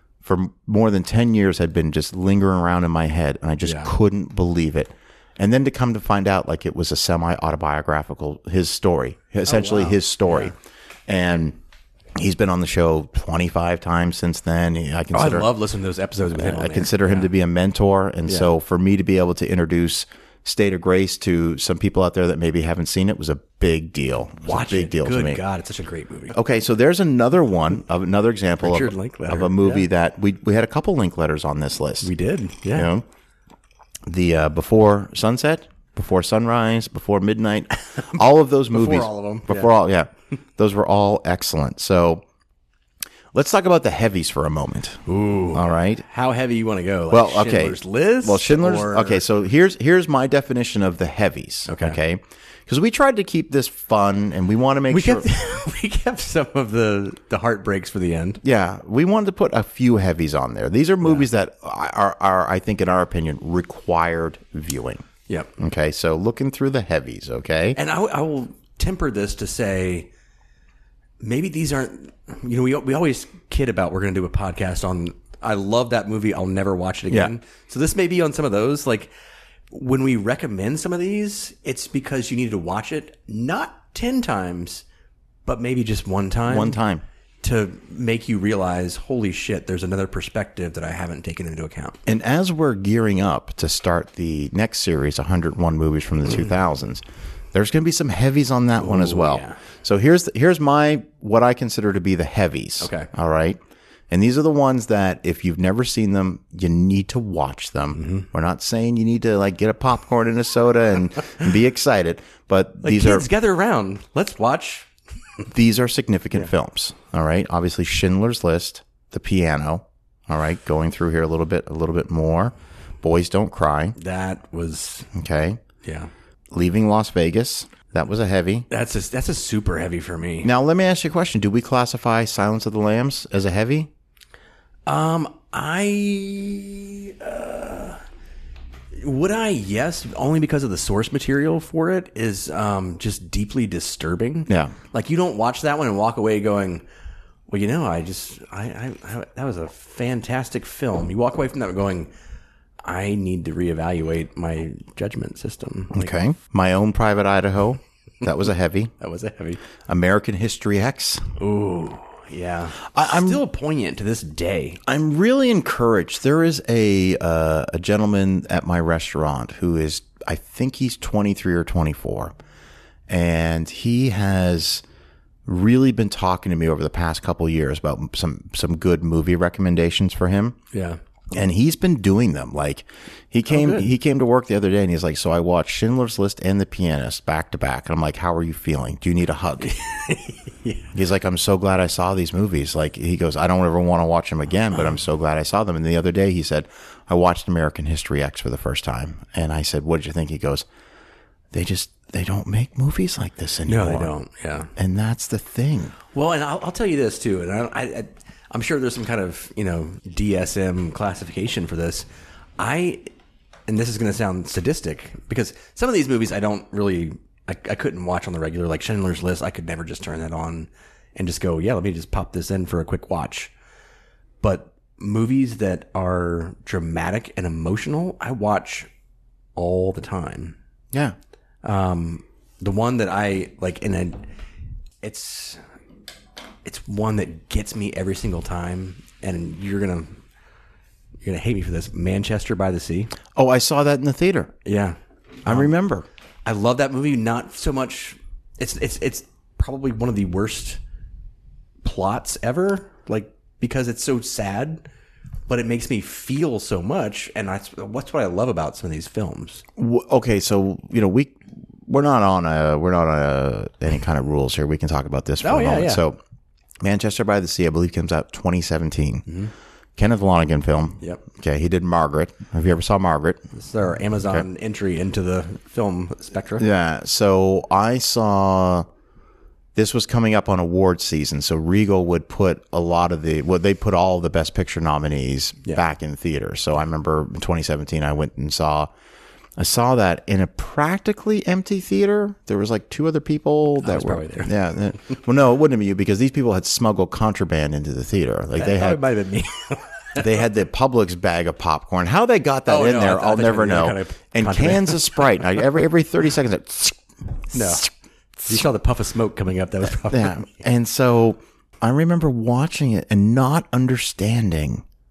for m- more than 10 years had been just lingering around in my head and I just couldn't believe it. And then to come to find out like it was a semi autobiographical his story, Oh, essentially his story. And he's been on the show 25 times since then. He- I Oh, I consider love listening to those episodes with him. I on there. consider him to be a mentor and so for me to be able to introduce State of Grace to some people out there that maybe haven't seen it was a big deal. It was Watch a big it. deal Good to me. God, it's such a great movie. Okay, so there's another one of another example Richard of, Linklater, of a movie that we we had a couple link letters on this list. We did. you know, the uh, before sunset, before sunrise, before midnight, all of those movies, all of 'em, before all, yeah, those were all excellent. So let's talk about the heavies for a moment. Ooh, all right. How heavy you want to go? Like Well, okay. Schindler's List. Well, Schindler's. or- Okay, so here's here's my definition of the heavies. Okay. okay, because we tried to keep this fun, and we want to make We sure. kept we kept some of the the heartbreaks for the end. Yeah, we wanted to put a few heavies on there. These are movies that are, are, I think, in our opinion, required viewing. Yep. Okay, so looking through the heavies. Okay, And I, w- I will temper this to say maybe these aren't, you know, we, we always kid about we're going to do a podcast on, I love that movie, I'll never watch it again. Yeah. So this may be on some of those. Like when we recommend some of these, it's because you needed to watch it not 10 times, but maybe just one time. one time. To make you realize, holy shit, there's another perspective that I haven't taken into account. And as we're gearing up to start the next series, 101 movies from Hmm. the 2000s, there's going to be some heavies on that one as well. yeah. So here's the, here's my what I consider to be the heavies. Okay. All right. And these are the ones that if you've never seen them, you need to watch them. Mm-hmm. We're not saying you need to like get a popcorn and a soda and, and be excited, but these are Kids, gather around. Let's watch. these are significant films. All right. Obviously, Schindler's List, The Piano. All right. Going through here a little bit, a little bit more. Boys Don't Cry. That was, Okay. yeah. Leaving Las Vegas. That was a heavy. That's a, that's a super heavy for me. Now, let me ask you a question. Do we classify Silence of the Lambs as a heavy? Um, I uh, would I yes, only because of the source material for it is um just deeply disturbing. Yeah. like you don't watch that one and walk away going, well, you know, I just I, I, I that was a fantastic film. You walk away from that going, I need to reevaluate my judgment system. Like, Okay. My Own Private Idaho. That was a heavy. that was a heavy. American History X. Ooh, yeah. I- I'm- still poignant to this day. I'm really encouraged. There is a uh, a gentleman at my restaurant who is, I think he's 23 or 24, and he has really been talking to me over the past couple years about some some good movie recommendations for him Yeah. and he's been doing them. Like Oh, he came he came to work the other day and he's like, "So I watched Schindler's List and The Pianist back to back." And I'm like, "How are you feeling? Do you need a hug?" He's like, "I'm so glad I saw these movies." Like he goes, "I don't ever want to watch them again, but I'm so glad I saw them." And the other day he said, "I watched American History X for the first time." And I said, "What did you think?" He goes, "They just they don't make movies like this anymore." No, they don't. Yeah. And that's the thing. Well, and I'll, I'll tell you this too, and I, I, I, I'm sure there's some kind of you know DSM classification for this. I, and this is going to sound sadistic because some of these movies I don't really, I, I couldn't watch on the regular, like Schindler's List. I could never just turn that on and just go, yeah, let me just pop this in for a quick watch. But movies that are dramatic and emotional, I watch all the time. Yeah. Um, the one that I like, and I, it's it's one that gets me every single time. And you're gonna you're gonna hate me for this. Manchester by the Sea. Oh, I saw that in the theater. Yeah, I remember. I love that movie. Not so much. It's it's it's probably one of the worst plots ever. Like because it's so sad, but it makes me feel so much, and that's what's what I love about some of these films. W- okay, so you know we we're not on a we're not on a, any kind of rules here. We can talk about this for Oh, a yeah, moment. yeah. So, Manchester by the Sea, I believe, comes out 2017. Kenneth Lonergan film. Mm-hmm. Yep. Okay, he did Margaret. Have you ever saw Margaret? It's our Amazon entry into the film spectrum. Yeah. So I saw this was coming up on award season, so Regal would put a lot of the well, they put all the Best Picture nominees back in theater. So I remember in 2017, I went and saw. I saw that in a practically empty theater. There was like two other people that were probably there. Yeah. that- Well, no, it wouldn't have been you because these people had smuggled contraband into the theater. Like they Oh, had it might have been me. they had the Publix bag of popcorn. How they got that Oh, in no, I there, thought I'll they never were that know. kind of and cans of Sprite. Now, every every thirty seconds, it- no. You saw the puff of smoke coming up. That was probably yeah. And so I remember watching it and not understanding